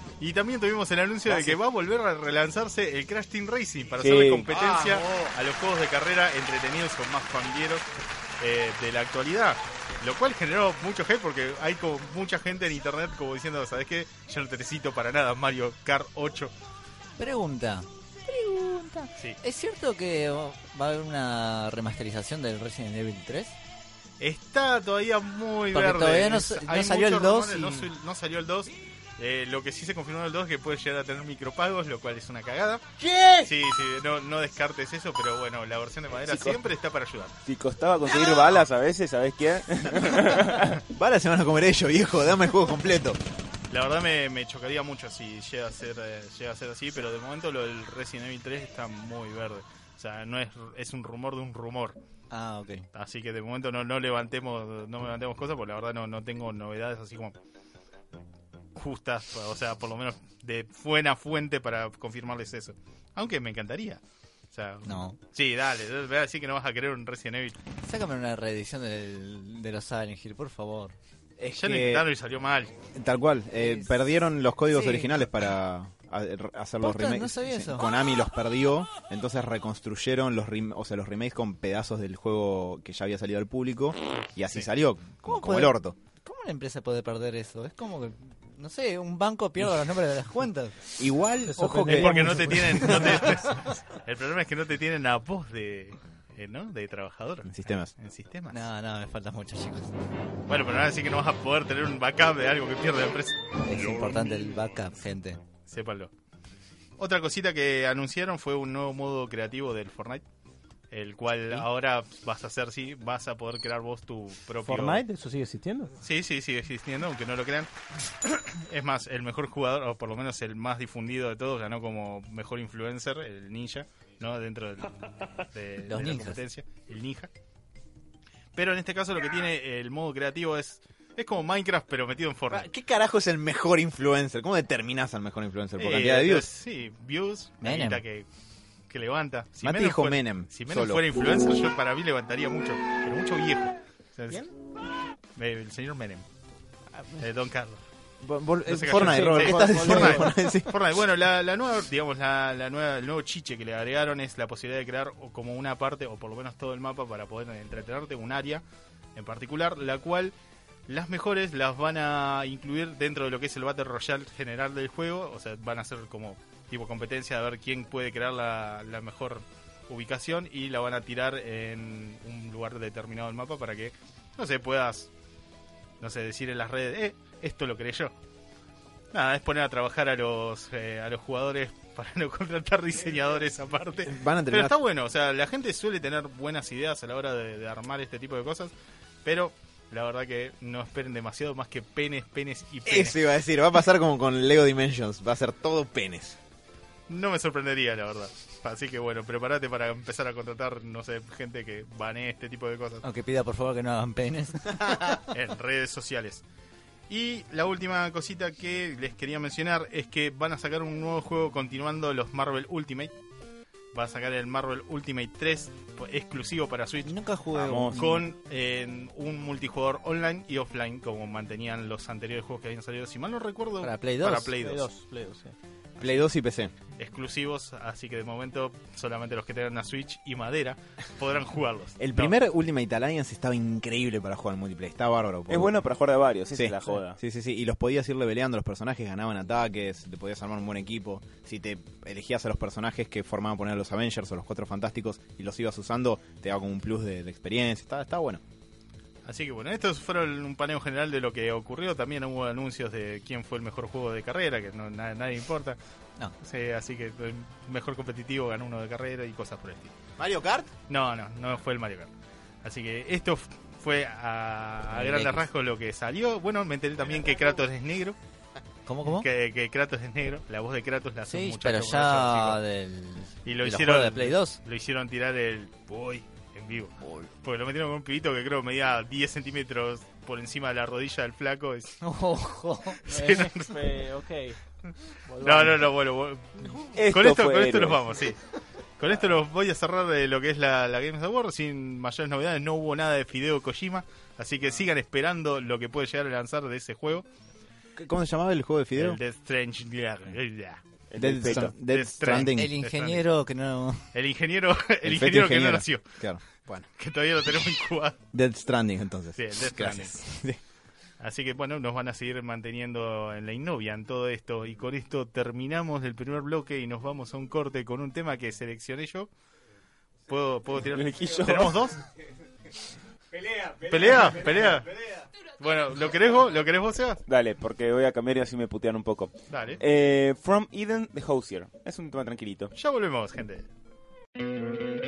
Y también tuvimos el anuncio de que va a volver a relanzarse el Crash Team Racing para Sí. hacerle competencia a los juegos de carrera entretenidos o más familiares eh, de la actualidad. Lo cual generó mucho hate porque hay como mucha gente en internet como diciendo, ¿sabes qué? Yo no te necesito para nada Mario Kart 8. Pregunta. Pregunta. Sí. ¿Es cierto que va a haber una remasterización del Resident Evil 3? Está todavía muy Porque verde. todavía no no hay salió el muchos 2 rumores, y- no, su- no salió el 2. Eh, lo que sí se confirmó en el 2 es que puede llegar a tener micropagos, lo cual es una cagada. ¿Qué? Sí, sí, no, no descartes eso, pero bueno, la versión de madera siempre está para ayudar. Si costaba conseguir balas a veces, ¿sabés qué? Balas se van a comer ellos, viejo. Dame el juego completo. La verdad me, me chocaría mucho si llega a ser eh, llega a ser así, pero de momento lo del Resident Evil 3 está muy verde. O sea, no es es un rumor de un rumor. Ah, ok. Así que de momento no, no levantemos no levantemos cosas porque la verdad no, no tengo novedades así como justas, o sea, por lo menos de buena fuente para confirmarles eso. Aunque me encantaría. O sea, No. sí, dale, voy a decir que no vas a querer un Resident Evil. Sácame una reedición del, de los Silent Hill, por favor. Es Ya lo que- intentaron y salió mal. Tal cual. eh, perdieron los códigos Sí. originales para hacer los remakes. no sabía Sí, eso. Konami los perdió, entonces reconstruyeron los rem- o sea, los remakes con pedazos del juego que ya había salido al público y así Sí. salió como, ¿Cómo como el orto. ¿Cómo una empresa puede perder eso? Es como que, no sé, un banco pierde los nombres de las cuentas. Igual, ojo que Porque mucho, no te porque- tienen. no te- el problema es que no te tienen a voz de. eh, ¿No? De trabajador. En sistemas. En sistemas. No, no, me falta mucho, chicos. Bueno, pero nada, así que no vas a poder tener un backup de algo que pierde la empresa. Es importante el backup, gente. Sépanlo. Otra cosita que anunciaron fue un nuevo modo creativo del Fortnite. El cual ahora vas a hacer, sí, vas a poder crear vos tu propio. Fortnite, ¿eso sigue existiendo? Sí, sí, sigue existiendo, aunque no lo crean. Es más, el mejor jugador, o por lo menos el más difundido de todos, ganó como mejor influencer, el ninja, ¿no? Dentro del- de, Los de la competencia, el ninja. Pero en este caso lo que tiene el modo creativo es es como Minecraft, pero metido en Fortnite. ¿Qué carajo es el mejor influencer? ¿Cómo determinas al mejor influencer? ¿Por Eh, cantidad de views? Sí, views, que, que levanta. Si Mati Menem dijo fuera- Menem, Si Menem solo. fuera influencer, yo para mí levantaría mucho, pero mucho viejo. O sea, es- eh, El señor Menem. Eh, Don Carlos. Cayó. Fortnite, Sí, Robert, sí, ¿qué estás Fortnite. diciendo? Fortnite, sí. Fortnite. Bueno, la, la nueva, digamos, la, la nueva, el nuevo chiche que le agregaron es la posibilidad de crear como una parte, o por lo menos todo el mapa, para poder entretenerte, un área en particular, la cual las mejores las van a incluir dentro de lo que es el Battle Royale general del juego, o sea, van a ser como tipo competencia de ver quién puede crear la, la mejor ubicación y la van a tirar en un lugar determinado del mapa para que, no sé, puedas, no sé, decir en las redes, eh, esto lo creé yo. Nada, es poner a trabajar a los eh, a los jugadores para no contratar diseñadores aparte. Van a Pero está bueno, o sea, la gente suele tener buenas ideas a la hora de, de armar este tipo de cosas, pero la verdad que no esperen demasiado más que penes, penes y penes. Eso iba a decir, va a pasar como con Lego Dimensions, va a ser todo penes. No me sorprendería, la verdad. Así que bueno, prepárate para empezar a contratar, no sé, gente que banee este tipo de cosas Aunque pida por favor que no hagan penes. en redes sociales. Y la última cosita que les quería mencionar es que van a sacar un nuevo juego continuando los Marvel Ultimate. Va a sacar el Marvel Ultimate 3 exclusivo para Switch. Nunca jugué Vamos. con eh, un multijugador online y offline como mantenían los anteriores juegos que habían salido si mal no recuerdo Para Play 2. para Play Play 2, 2, Play 2, sí. Play 2 y PC. exclusivos así que de momento solamente los que tengan una Switch y madera podrán jugarlos El No, primer Ultimate Alliance estaba increíble para jugar en multiplayer, está bárbaro. Es bueno para jugar de varios, esa Sí, es la joda. sí, sí, sí, y los podías ir leveleando, los personajes ganaban ataques, te podías armar un buen equipo. Si te elegías a los personajes que formaban poner los Avengers o los Cuatro Fantásticos y los ibas usando, te daba como un plus de, de experiencia, está, está bueno. Así que bueno estos fueron un paneo general de lo que ocurrió también hubo anuncios de quién fue el mejor juego de carrera que no na- nadie importa No. Sí, así que el mejor competitivo ganó uno de carrera y cosas por el estilo ¿Mario Kart? No, no, no fue el Mario Kart. Así que esto fue a, grandes rasgos lo que salió. Bueno, me enteré también que Kratos es negro. ¿Cómo, cómo? Que, que Kratos es negro. La voz de Kratos la hace Sí, pero ya del... Y lo de hicieron juegos de Play 2. Lo hicieron tirar el boy en vivo. Porque lo metieron con un pibito que creo medía 10 centímetros por encima de la rodilla del flaco. Es- Ojo. Sí, Eh, no, eh, ok. no, no, no, bueno, bueno. Esto con esto, con esto nos vamos, sí. Con esto los voy a cerrar de lo que es la, la Games Award sin mayores novedades. No hubo nada de Fideo Kojima, así que sigan esperando lo que puede llegar a lanzar de ese juego. ¿Cómo se llamaba el juego de Fideo? El Death Strange. El Dead Death Stranding. El ingeniero que no... El ingeniero, el El ingeniero feto que no ingeniero. nació. Claro. Bueno, que todavía lo tenemos incubado. Dead Stranding entonces. Sí, Gracias. Stranding. Así que bueno, nos van a seguir manteniendo en la innovia en todo esto. Y con esto terminamos el primer bloque y nos vamos a un corte con un tema que seleccioné yo. ¿Puedo, puedo tirar? ¿Tenemos dos? Pelea, pelea. Bueno, ¿lo querés vos? ¿Lo querés vos, Sebas? Dale, porque voy a cambiar y así me putean un poco. Dale. Eh, From Eden de Hosier. Es un tema tranquilito. Ya volvemos, gente.